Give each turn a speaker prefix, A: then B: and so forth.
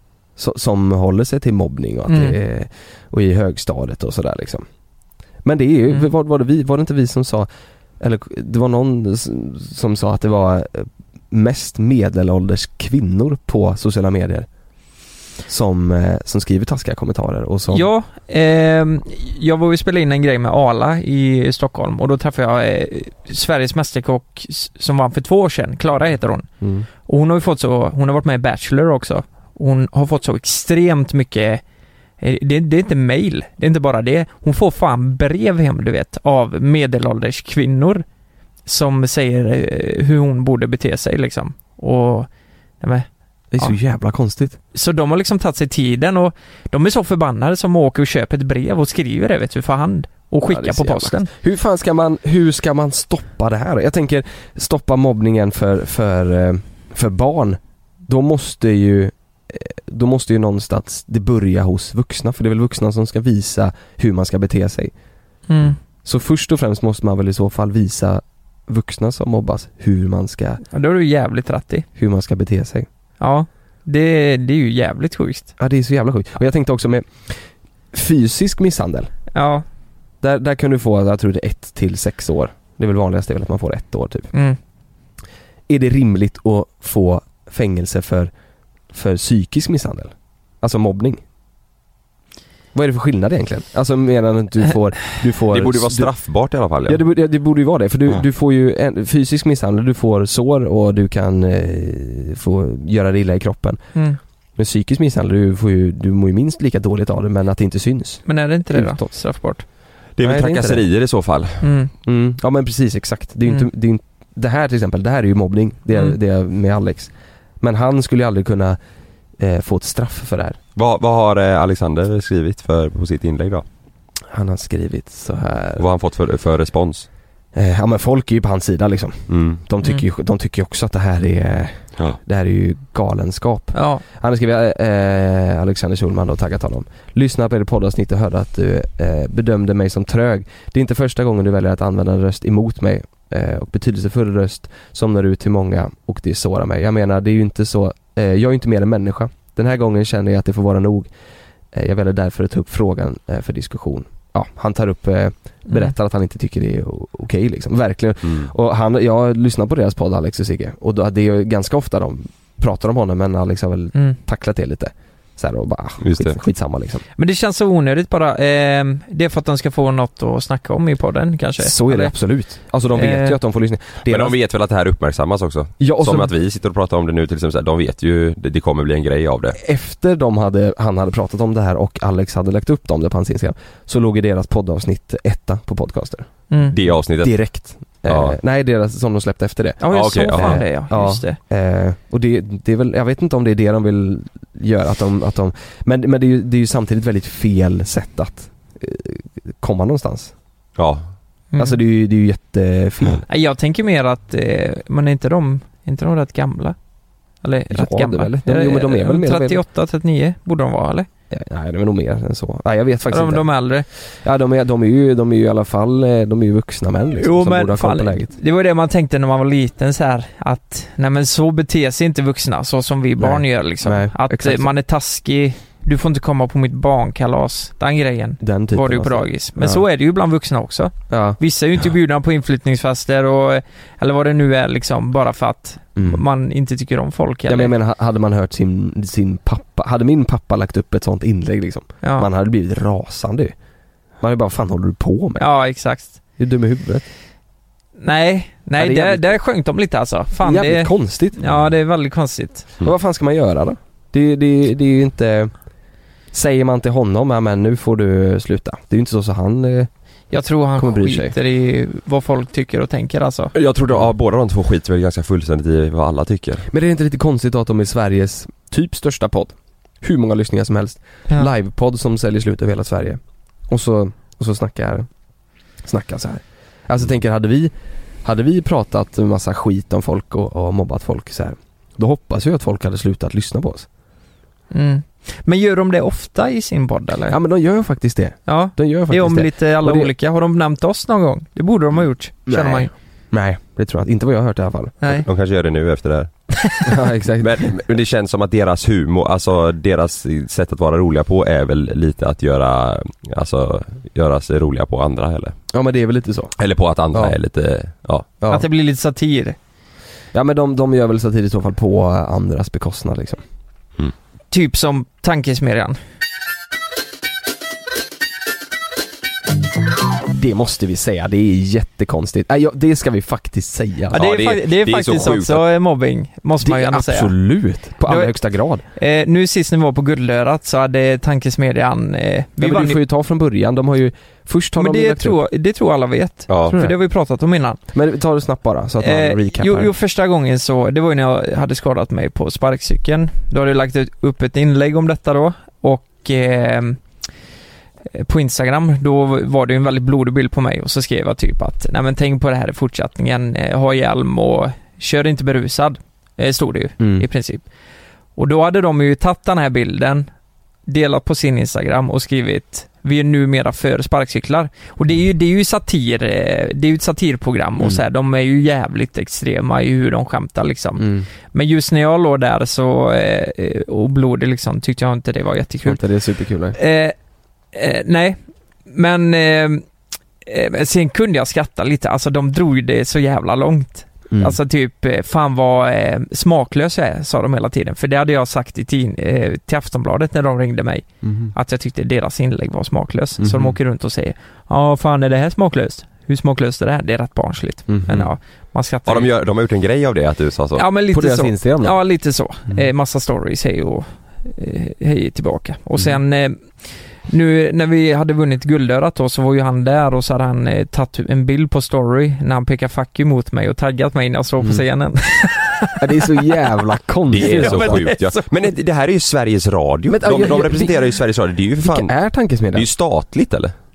A: som, som håller sig till mobbning och, att
B: Mm.
A: det är, och i högstadiet och sådär liksom. Men det är ju,
B: Mm.
A: var, var, det vi, var det inte vi som sa, eller det var någon s- som sa att det var eh, mest medelålders kvinnor på sociala medier som, eh, som skriver taskiga kommentarer och som...
B: Ja, ehm, jag var ju spela in en grej med Arla i Stockholm och då träffade jag eh, Sveriges mästerkock s- som vann för två år sedan. Klara heter hon.
A: Mm.
B: Och hon har ju fått så, hon har varit med i Bachelor också. Hon har fått så extremt mycket, eh, det, det är inte mail, det är inte bara det. Hon får fan brev hem du vet, av medelålders kvinnor. Som säger eh, hur hon borde bete sig liksom. Och, nej men,
A: Det är så
B: Ja.
A: jävla konstigt.
B: så de har liksom tagit sig tiden och de är så förbannade som åker och köper ett brev och skriver det vet du för hand. och skicka
A: det är så
B: på
A: jävla-
B: posten.
A: Hur fan ska man, hur ska man stoppa det här? Jag tänker stoppa mobbningen för, för, eh, för barn. Då måste ju eh, då måste ju någonstans det börja hos vuxna för det är väl vuxna som ska visa hur man ska bete sig.
B: Mm.
A: Så först och främst måste man väl i så fall visa vuxna som mobbas hur man ska,
B: Ja, då är du jävligt rätt i.
A: hur man ska bete sig.
B: Ja, det, det är ju jävligt sjukt.
A: Ja det är så jävla sjukt. Och jag tänkte också med fysisk misshandel.
B: Ja,
A: Där, där kan du få, jag tror det är ett till sex år. Det är väl vanligast det är väl att man får ett år typ.
B: mm.
A: Är det rimligt att få fängelse för, för psykisk misshandel? Alltså mobbning? Vad är det för skillnad egentligen? Alltså mer än att du får, du får
C: Det borde ju vara Mm.
A: du-
C: straffbart i alla fall.
A: Ja det, borde- det borde ju vara det, för du,
C: Ja.
A: du får ju en, fysisk misshandel, du får sår och du kan eh, få göra dig illa i kroppen.
B: Mm.
A: Men psykisk misshandel, du, får ju, du mår ju minst lika dåligt av det men att det inte syns.
B: Men är det inte det då?
A: Utåt.
B: Straffbart?
C: Det är väl
A: Nej, det är inte
C: trakasserier i så fall.
B: Mm.
A: Mm. Ja men precis, exakt. Det, är ju
B: Mm.
A: inte, det, är, inte- det här till exempel, det här är ju mobbning. Det är,
B: Mm.
A: det är med Alex. Men han skulle ju aldrig kunna eh, få ett straff för det här.
C: Vad, vad har eh, Alexander skrivit för, på sitt inlägg då?
A: Han har skrivit så
C: Vad
A: här.
C: har han fått för, för respons?
A: Eh, ja men folk är ju på hans sida liksom.
C: Mm.
A: De tycker ju de tycker ju också att det här är,
C: Ja.
A: det här är ju galenskap.
B: Ja,
A: Han har skrivit, eh, Alexander Schulman och taggat honom. Lyssna på er poddavsnitt och hörde att du eh, bedömde mig som trög. Det är inte första gången du väljer att använda en röst emot mig eh, och betydelsefull röst somnar ut till många och det sårar mig. Jag menar, det är ju inte så, eh, jag är ju inte mer än människa. Den här gången känner jag att det får vara nog. Eh, jag väljer därför att ta upp frågan eh, för diskussion. Ja, han tar upp, eh,
B: Mm.
A: berättar att han inte tycker det är o- okej liksom. Verkligen
C: Mm.
A: och han, jag lyssnar på deras podd Alex och Sigge och då, det är ju ganska ofta de pratar om honom men Alex har väl
B: Mm.
A: tacklat det lite. Så här och bara, ah,
C: Just
A: skit,
C: det.
A: skitsamma liksom.
B: Men det känns så onödigt bara. Ehm, det är för att de ska få något att snacka om i podden kanske.
A: Så är det
B: Eller?
A: absolut. Alltså de vet
B: Eh.
A: ju att de får lyssna.
C: Men
A: Deras-
C: de vet väl att det här uppmärksammas också?
A: ja, och
C: Som
A: så
C: att vi sitter och pratar om det nu till exempel, så här, de vet ju, det, det kommer bli en grej av det.
A: Efter de hade, han hade pratat om det här och Alex hade lagt upp dem det på hans Instagram så låg ju deras poddavsnitt etta på podcaster.
B: Mm.
C: Det avsnittet.
A: Direkt.
C: Ja.
A: Eh, nej, deras som de släppte efter det.
B: Ja, jag
C: Ja, okej,
B: såg
C: ja.
B: fan det ja.
A: Ja.
B: Just det.
A: Eh, och det, det är väl, jag vet inte om det är det de vill göra, att de, att de men, men det är ju, det är ju samtidigt väldigt fel sätt att eh, komma någonstans.
C: Ja.
B: Mm.
A: Alltså det är ju, det är ju
C: Mm.
A: jättefel.
B: Nej, Jag tänker mer att, eh, men är inte de, är inte de rätt gamla? Eller
A: Ja,
B: rätt gamla?
A: det är väl- de- jo, men de är väl mer-
B: 38, 39 borde de vara eller?
A: Eh, Nej det är nog mer än så. Nej jag vet faktiskt
B: de,
A: inte.
B: de är äldre.
A: ja, de, är, de, är ju, de är ju i alla fall, eh, de är ju vuxna män liksom, som borde ha koll på
B: fan,
A: läget.
B: det var ju det man tänkte när man var liten så här att nej men så beter sig inte vuxna så som vi barn gör liksom.
A: Nej,
B: att
A: exakt
B: eh,
A: så.
B: man är taskig, du får inte komma på mitt barnkalas. Den grejen
A: Den typen
B: var det ju på
A: av-
B: dagis. Men
A: Typ alltså. Ja.
B: så är det ju bland vuxna också.
A: Ja.
B: Vissa är ju inte bjudna på inflyttningsfester och eh, eller vad det nu är liksom bara för att
A: Mm.
B: man inte tycker om folk
A: Ja, men
B: eller.
A: jag menar, ha- hade man hört sin, sin pappa, hade min pappa lagt upp ett sånt inlägg liksom,
B: ja.
A: man hade blivit rasande ju. Man hade bara, vad fan håller du på med?
B: ja, exakt.
A: Du är dum i huvudet.
B: Nej, nej,
A: Ja, det är
B: där,
A: jävligt-
B: där sjönk de lite alltså. Fan
A: Jävligt
B: det...
A: konstigt.
B: Ja, det är väldigt konstigt.
A: Men vad fan ska man göra då? Det, det, det är ju inte... Säger man till honom, ja men nu får du sluta. Det är ju inte så så han... eh,
B: Jag tror
A: Kommer
B: han
A: bry sig.
B: skiter i vad folk tycker och tänker alltså.
C: Jag tror att ja, båda de två skiter väl ganska fullständigt i vad alla tycker.
A: Men det är inte lite konstigt då att de är Sveriges typ största podd? Hur många lyssningar som helst.
B: Ja.
A: Livepodd som säljer slut över hela Sverige. Och så, och så snackar, snackar så här. Alltså jag tänker, hade vi, hade vi pratat en massa skit om folk och, och mobbat folk så här. Då hoppas jag att folk hade slutat lyssna på oss.
B: Mm. Men gör de det ofta i sin podd eller?
A: Ja men de gör faktiskt det.
B: Ja.
A: De gör
B: Det är
A: faktiskt
B: om
A: det.
B: lite alla
A: Och det-
B: olika. Har de nämnt oss någon gång? Det borde de ha gjort, känner
A: Nej.
B: man ju.
A: Nej, det tror jag inte. Inte vad jag har hört i alla fall.
B: Nej.
C: De kanske gör det nu efter det här.
A: ja, exakt.
C: Men, men det känns som att deras humor, alltså deras sätt att vara roliga på är väl lite att göra, alltså göra sig roliga på andra eller?
A: Ja men det är väl lite så.
C: Eller på att andra
A: Ja.
C: är lite, ja.
A: Ja.
B: Att det blir lite satir.
A: Ja men de, de gör väl satir i så fall på eh, andras bekostnad liksom.
B: Typ som tankesmedjan.
A: Det måste vi säga, det är jättekonstigt. Nej, ja, det ska vi faktiskt säga.
B: Ja, det,
C: Ja,
B: är
C: det-
B: fak- det är
C: det är så
B: faktiskt
C: sjukt
B: också mobbing, måste man ju
A: alltså,
B: ändå säga.
A: absolut, på allra
B: Det-
A: högsta grad.
B: Eh, nu sist när vi var på Guldörat så hade tankesmedjan... Eh, vi
A: Nej, men
B: vann
A: du får ju ta från början, de har ju, först har
B: men
A: de ju
B: det
A: lagt
B: tror, det tror alla vet.
C: Ja.
A: typ. Tror du
B: För det har vi pratat om innan.
A: upp- Men ta det snabbt bara så att man recapar.
B: Eh, jo, jo, första gången så, det var ju när jag hade skadat mig på sparkcykeln. Då hade jag lagt ut- upp ett inlägg om detta då och eh, ehm, eh, på Instagram, då var det ju en väldigt blodig bild på mig och så skrev jag typ att nej men tänk på det här i fortsättningen, eh, ha hjälm och kör inte berusad. Eh, Stod det ju
A: Mm.
B: i princip. Och då hade de ju tagit den här bilden, delat på sin Instagram och skrivit vi är numera för sparkcyklar. Och det är ju, det är ju satir, eh, det är ju ett satirprogram och
A: Mm.
B: så här, de är ju jävligt extrema i hur de skämtar liksom.
A: Mm.
B: Men just när jag låg där så, eh, eh, och blodig liksom, tyckte jag inte det var
A: Tror
B: jättekul.
A: inte det är superkul nej.
B: Eh, eh, nej, men eh, eh, men sen kunde jag skratta lite, alltså de drog ju det så jävla långt.
A: Mm.
B: Alltså typ, eh, fan vad eh, smaklös jag är, sa de hela tiden. För det hade jag sagt i tin, eh, till Aftonbladet när de ringde mig,
A: Mhm.
B: att jag tyckte deras inlägg var smaklös. Så
A: Mhm.
B: de åker runt och säger, ja fan är det här smaklöst? Hur smaklöst är det här? Det är rätt barnsligt.
A: Mhm.
B: Men ja, man skrattar
C: Ja, de,
B: ju.
C: gör, de har gjort en grej av det att du sa så.
B: Ja men
A: På
B: lite
A: deras
B: så.
A: Instagram Mm. då?
B: Ja, lite så. Eh, massa stories, hej och eh, hej tillbaka.
A: Mm.
B: Och sen eh, nu när vi hade vunnit guldörat då så var ju han där och så hade han eh, tagit en bild på story när han pekade fuck you mot mig och taggat mig när jag stod på
A: Mm.
B: scenen.
A: Ja, Det är så jävla konstigt.
C: Det är
B: Ja,
C: så
B: men det är
C: sjukt Mm. ja.
B: så-
C: Men det- det här är ju Sveriges Radio.
A: Men, ja,
C: de,
A: jag-
C: de
A: jag-
C: representerar ju
A: vilka-
C: Sveriges Radio. Det är ju för fan,
A: Vilka
C: det
A: är
C: är
A: tankesmedjan?
C: ju statligt eller?